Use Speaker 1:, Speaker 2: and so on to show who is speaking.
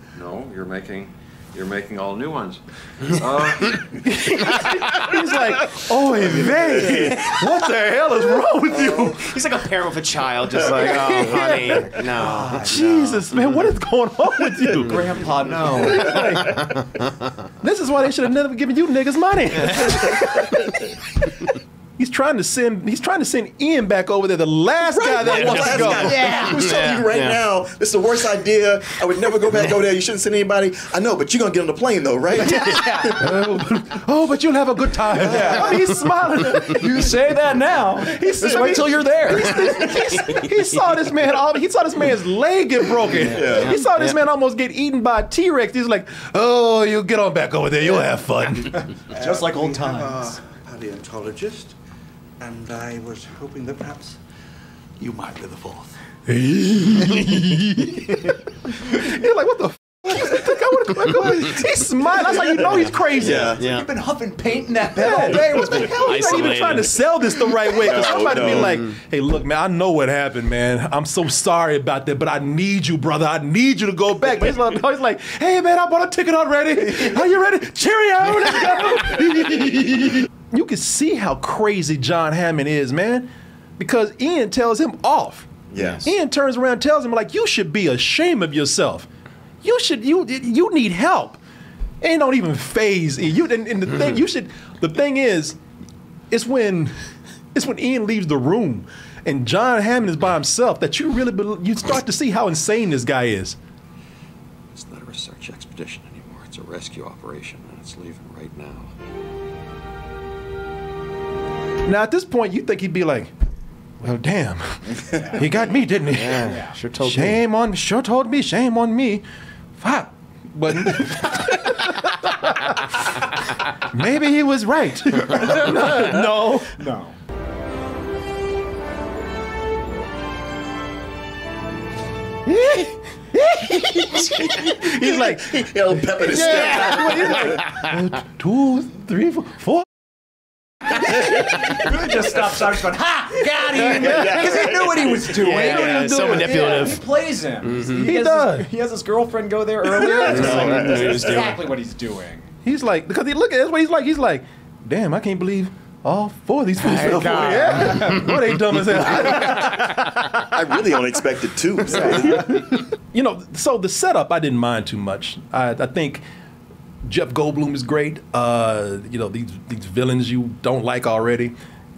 Speaker 1: No, you're making You're making all new ones. Uh,
Speaker 2: He's like, oh, they. What the hell is wrong with you?
Speaker 3: He's like a parent with a child, just like, oh, honey, no.
Speaker 2: Jesus, man, what is going on with you?
Speaker 4: Grandpa, no.
Speaker 2: This is why they should have never given you niggas money. He's trying to send. He's trying to send Ian back over there, the last guy that wants to go.
Speaker 5: guy.
Speaker 3: Yeah.
Speaker 5: He was telling
Speaker 3: Yeah.
Speaker 5: you right
Speaker 3: Yeah.
Speaker 5: now, this is the worst idea. I would never go back over there. You shouldn't send anybody. I know, but you're gonna get on the plane though, right?
Speaker 2: Oh, but you'll have a good time. I mean, oh, he's smiling.
Speaker 4: You say that now.
Speaker 2: He's,
Speaker 4: Just wait till you're there.
Speaker 2: he saw this man. He saw this man's leg get broken. He saw this man almost get eaten by a T Rex. He's like, "Oh, you get on back over there. You'll have fun."
Speaker 4: Just like old times.
Speaker 6: a paleontologist, and I was hoping that perhaps you might be the fourth.
Speaker 2: He's like, "What the?" F-? I wanna go back. He's smiling. That's how you know he's crazy.
Speaker 5: yeah.
Speaker 3: Yeah.
Speaker 4: You've been huffing paint in that bed all day. What's been hell?
Speaker 2: He's not even trying to sell this the right way. Because
Speaker 5: No,
Speaker 2: somebody be like, hey, look, man, I know what happened, man. I'm so sorry about that, but I need you, brother. I need you to go back. But he's like, he's like hey, man, I bought a ticket already. Are you ready? Cheerio. Let's go. you can see how crazy John Hammond is, man. Because Ian tells him off.
Speaker 5: Yes.
Speaker 2: Ian turns around and tells him, like, you should be ashamed of yourself. You should, you, you need help. It don't even phase Ian. You, and, and the thing, you should, the thing is, it's when, it's when Ian leaves the room and John Hammond is by himself that you really, bel you start to see how insane this guy is.
Speaker 1: it's not a research expedition anymore. It's a rescue operation, and it's leaving right now.
Speaker 2: Now, at this point, you think he'd be like, well, damn, he got me, didn't he?
Speaker 3: Yeah, sure told me.
Speaker 2: Shame on, sure told me, shame on me. Fuck. But maybe he was right. no.
Speaker 4: No.
Speaker 2: He's like,
Speaker 5: He had a little pep in his step.
Speaker 2: uh, two, three, four, four.
Speaker 4: Really just stopped starts going, ha! Got him! Because he knew what he was doing.
Speaker 3: Yeah,
Speaker 4: He he
Speaker 3: yeah,
Speaker 4: was
Speaker 3: so
Speaker 4: doing.
Speaker 3: manipulative.
Speaker 4: Yeah, he plays him. Mm-hmm.
Speaker 2: He,
Speaker 4: He
Speaker 2: does.
Speaker 4: His, he has his girlfriend go there earlier. It's just like,
Speaker 3: Knew what he
Speaker 4: this
Speaker 3: was
Speaker 4: is
Speaker 3: doing.
Speaker 4: exactly what he's doing.
Speaker 2: He's like, because he look at that's what he's like. He's like, damn, I can't believe all four of these fools fell for it. Yeah. Boy, they dumb as hell.
Speaker 5: I really only expected two. So.
Speaker 2: you know, so the setup I didn't mind too much. I, I think Jeff Goldblum is great. Uh, you know, these these villains you don't like already.